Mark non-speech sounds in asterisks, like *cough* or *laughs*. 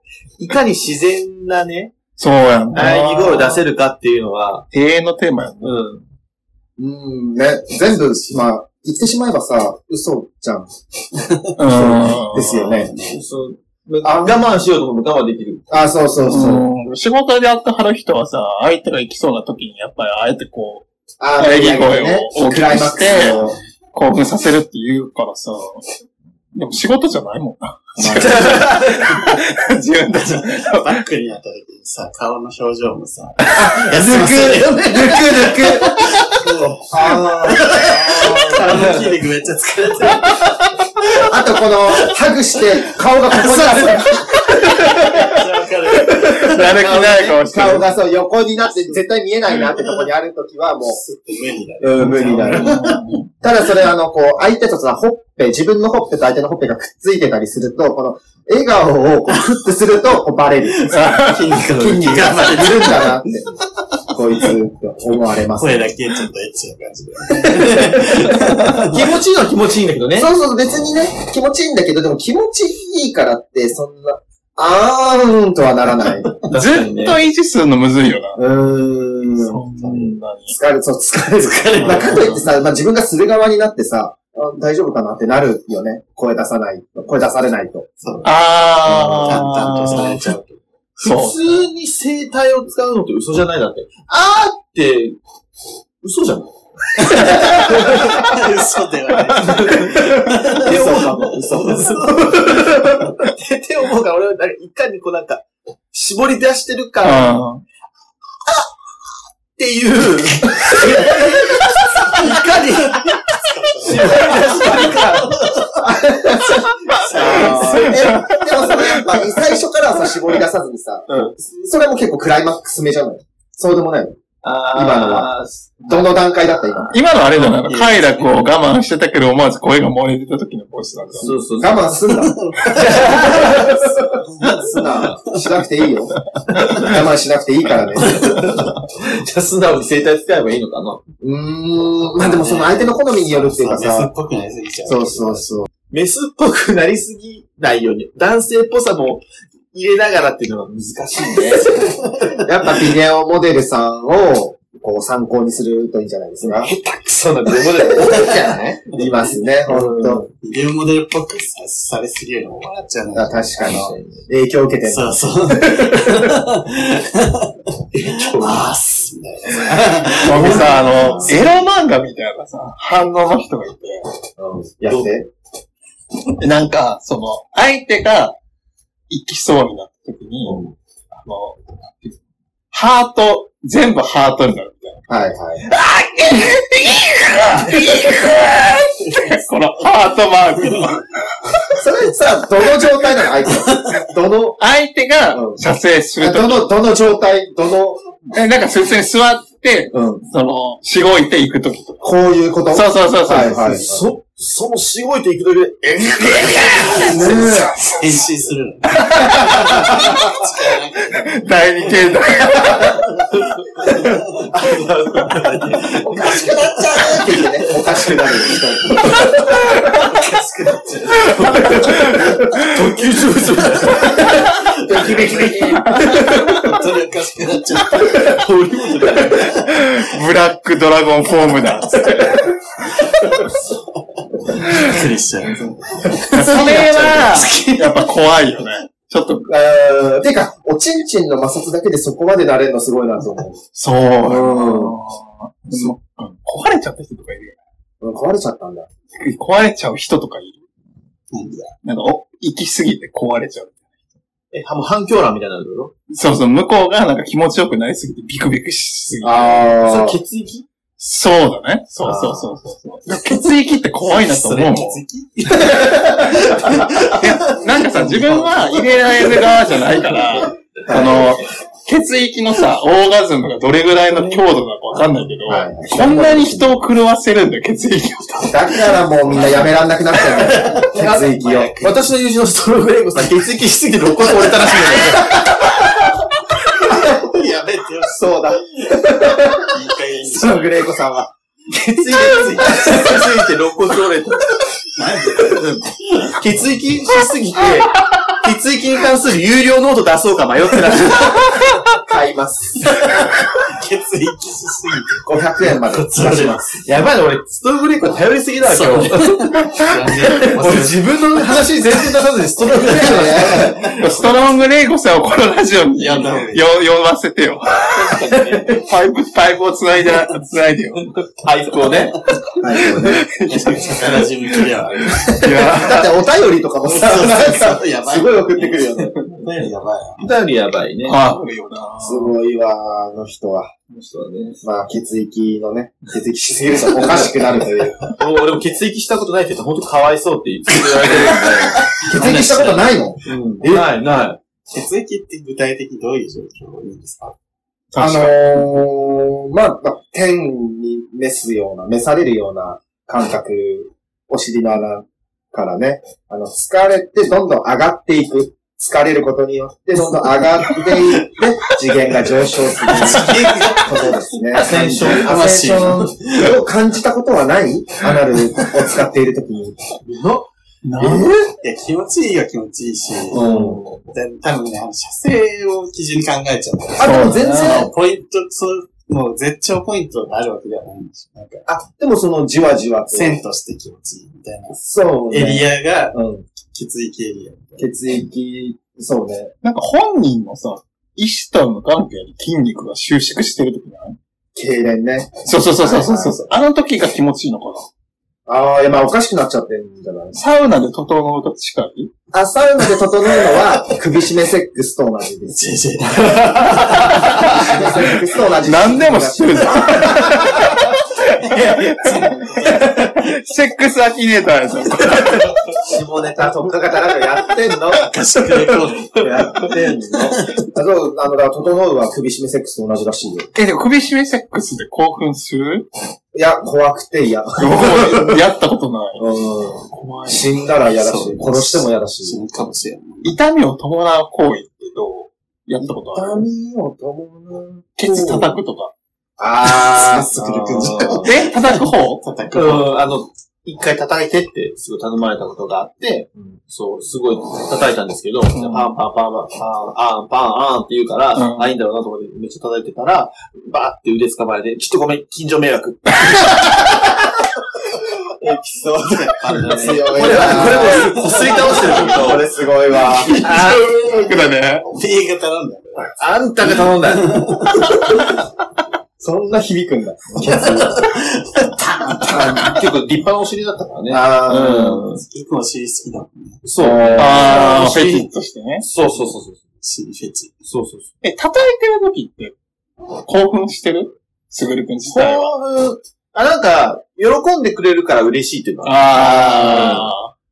いかに自然なね、そうやんな。喘ぎ声を出せるかっていうのは、永遠のテーマやんな。うん。うん、ね。全部、まあ、言ってしまえばさ、嘘じゃん。うん。ですよね。そうあ我慢しようと思っても我慢でき *laughs* る。あ、そうそうそう。うん。仕事で会ったはる人はさ、相手が行きそうな時に、やっぱりあえてこう、あ喘ぎ声を大きくしてクライマックスを。興奮させるって言うからさ。でも仕事じゃないもんな。自分たち。バックになった時にさ、顔の表情もさ、抜く、抜く、抜く。あー顔の筋肉めっちゃ疲れてる。あとこの、ハグして、顔がここにある。わかる。慣れきない顔して顔 *laughs* る。がそう、横になって絶対見えないなってとこにあるときはもすって無理だね。う、うん、無理だよ。ただそれあの、こう、相手とさ、ほっぺ、自分のほっぺと相手のほっぺがくっついてたりすると、この、笑顔をこう、クッてすると、こう、バレる。筋肉筋肉ががまでいるんだなって、こいつって思われます。声だけちょっとエッチな感じで。気持ちいいのは気持ちいいんだけどね。そうそう、別にね、気持ちいいんだけど、でも気持ちいいからって、そんな、あーんとはならない。 *laughs* うずっと維持するのむずいよな。ーん。そんなに。疲れ、そう、疲れ、疲れ。まあ、かといってさ、まあ、自分がする側になってさ、あ大丈夫かなってなるよね。声出さないと。声出されないと。そう。淡々とさあれー。ちゃうと。そう。普通に声帯を使うのって嘘じゃないだって。あーって、 *laughs* 嘘じゃない嘘ではない。嘘かも、嘘かも。って思うから、俺はなんかいかにこうなんか、絞り出してるかっあていう、いかに絞り出して *laughs* るか。えでもそれやっぱ、最初からはさ、絞り出さずにさ、うんそれも結構クライマックス目じゃないそうでもないの今のあーどの段階だった今。ー今のあれだな、快楽を我慢してたけど、思わず声が漏れてた時のボイスなんだ。そうそうそう。我慢 *laughs* すんな。我慢すんな。しなくていいよ。我慢しなくていいからね。じゃあ素直に声帯使えばいいのかな。うーん。まあでもその相手の好みによるっていうかそうメスさっ、ぽくなりすぎちゃう。そうそうそう。メスっぽくなりすぎないように、男性っぽさも入れながらっていうのが難しいね。やっぱビデオモデルさんを、こう参考にするといいんじゃないですか。下手くそなデモだよ。いますね、ほんと。ゲームモデルっぽくさされすぎるのも笑っちゃうあな。確かに。影響を受けてる。そうそう。あーっす、みたいな。僕さ、あの、エロ漫画みたいなさ、反応の人がいうんやって。て、なんか、その、相手が行きそうになった時に、あの、ハート、全部ハートになるみたいはな。いはい。このハートマークの。それさ、どの状態なの相手は。どの、相手が射精するあとどの、どの状態、どの、え、なんか普通に座って、うん、その、しごいていくときとか。こういうこと。そうそうそうそう。はいはい。そ、そのしごいていくだけで、えね変身するの。第二形態。 *laughs* えおかしくなっちゃうっていうね。おかしくなる。特急中枢だビキビキビキ。本当におかしくなっちゃった。 *laughs* ブラックドラゴンフォームだ。それびっくりしちゃう。は、やっぱ怖いよね。ちょっと、えーてか、おちんちんの摩擦だけでそこまでなれるのすごいなと思そう。でも壊れちゃった人とかいるよう。うん壊れちゃったんだ。ね。壊れちゃう人とかいる。なんか、お、行き過ぎて壊れちゃう。え、もう反響欄みたいになるだろそうそう、向こうがなんか気持ちよくなりすぎてビクビクしすぎて。あそれ血液そうだね。そうそうそうそうそう。血液って怖いなと思うもん。いや、なんかさ、自分は入れられる側じゃない *laughs* から、あの、血液のさ、オーガズムがどれぐらいの強度なのかわかんないけど、はいこんなに人を狂わせるんだよ、血液を。だからもうみんなやめらんなくなっちゃうんだよ。血液を。私の友人のストロベレーゴさん、血液しすぎて肋骨折れたらしいんだよね。やめてよ。そうだ。いい加減にしそのグレイコさんは。血液しすぎて肋骨折れた。血液しすぎて、血液に関する有料ノート出そうか迷ってらっしゃる。買います。血液しすぎて。 500円まで。出します。やばいな、俺、ストロベレーゴ頼りすぎだわ、今日。俺自分の話全然出さずにストロベレーゴの話ストロングレイゴさんをこのラジオにやんやんよだよ呼ばせてよ。 *laughs* パイプ、パイプを繋いで、繋いでよ。パイプをね。はいそうねなじみきではある。いや、だってお便りとかもさ、なんか、やばい。すごい送ってくるよね。やばい。お便りやばいね。パワフルよな。すごいわ、あの人は。そうね。まあ、血液のね、血液しすぎるとおかしくなるという。俺も血液したことないけど、本当かわいそうって言って言われて *laughs* 血液したことないのるんで。えない、ない。血液って具体的にどういう状況いいんですかあ確かにのー、まあ、まあ、天に召すような、召されるような感覚、お尻の穴からね、あの、疲れてどんどん上がっていく。疲れることによってどんどん上がっていって、次元が上昇する。ことです *laughs* ね。アセンションア *laughs* センションを感じたことはないアナルを使っているときに。いや、気持ちいいは気持ちいいし、うん。で多分ね、あの射精を基準に考えちゃうから。あ、でも全然、そのポイント、そう、もう絶頂ポイントがあるわけではないんですよ。なんか、あ、でもそのじわじわと。線として気持ちいいみたいな。そうね。エリアがうん。血液エリア。血液、そうね。なんか本人のさ、意志との関係に筋肉が収縮してるときな痙い攣ね。そうそうそうそうそうそう。あの時が気持ちいいのかな。ああ、いや、まあ、おかしくなっちゃってるんじゃないサウナで整うと近いあ、サウナで整うの *laughs* は、首絞めセックスと同じです。ジェジェ首絞めセックスと同じ何でも知ってるじゃん。セックスアキネーターですよ。下ネタ特化型なんかやってんのや合宿レコード。ってんのあ、そう、あの、だから整うは首絞めセックスと同じらしいよ。え、でも首絞めセックスで興奮するいや、怖くて嫌。僕もやったことない。う怖ん。死んだら嫌だしそう、殺しても嫌だ死し。ぬかもしれない。い。痛みを伴う行為ってどうやったことある痛みを伴う。ケツ叩くとか。ああ、早速来るじゃんえ叩く方叩く。うん、あの、一回叩いてって、すごい頼まれたことがあって、そう、すごい叩いたんですけど、パンパンパンパンパン、パン、パン、って言うから、うんあ、いいんだろうなと思ってめっちゃ叩いてたら、バーって腕掴まれて、ちょっとごめん、近所迷惑。エピソードがある強いなこれは、これも、こすり倒してるんだけこれすごいわ。あー、だね。 B 型なんだよ。ど、あんたが頼んだよ。そんな響くんだ。結構立派なお尻だったからね。あうん。結構お尻好きだもんね。そう。あー、フそうェチとしてね。そうそうそう。尻フェチ。そうそうそう。え、叩いてる時って、興奮してるすぐるくん自体は。興奮、あ、なんか、喜んでくれるから嬉しいっていうのは。あ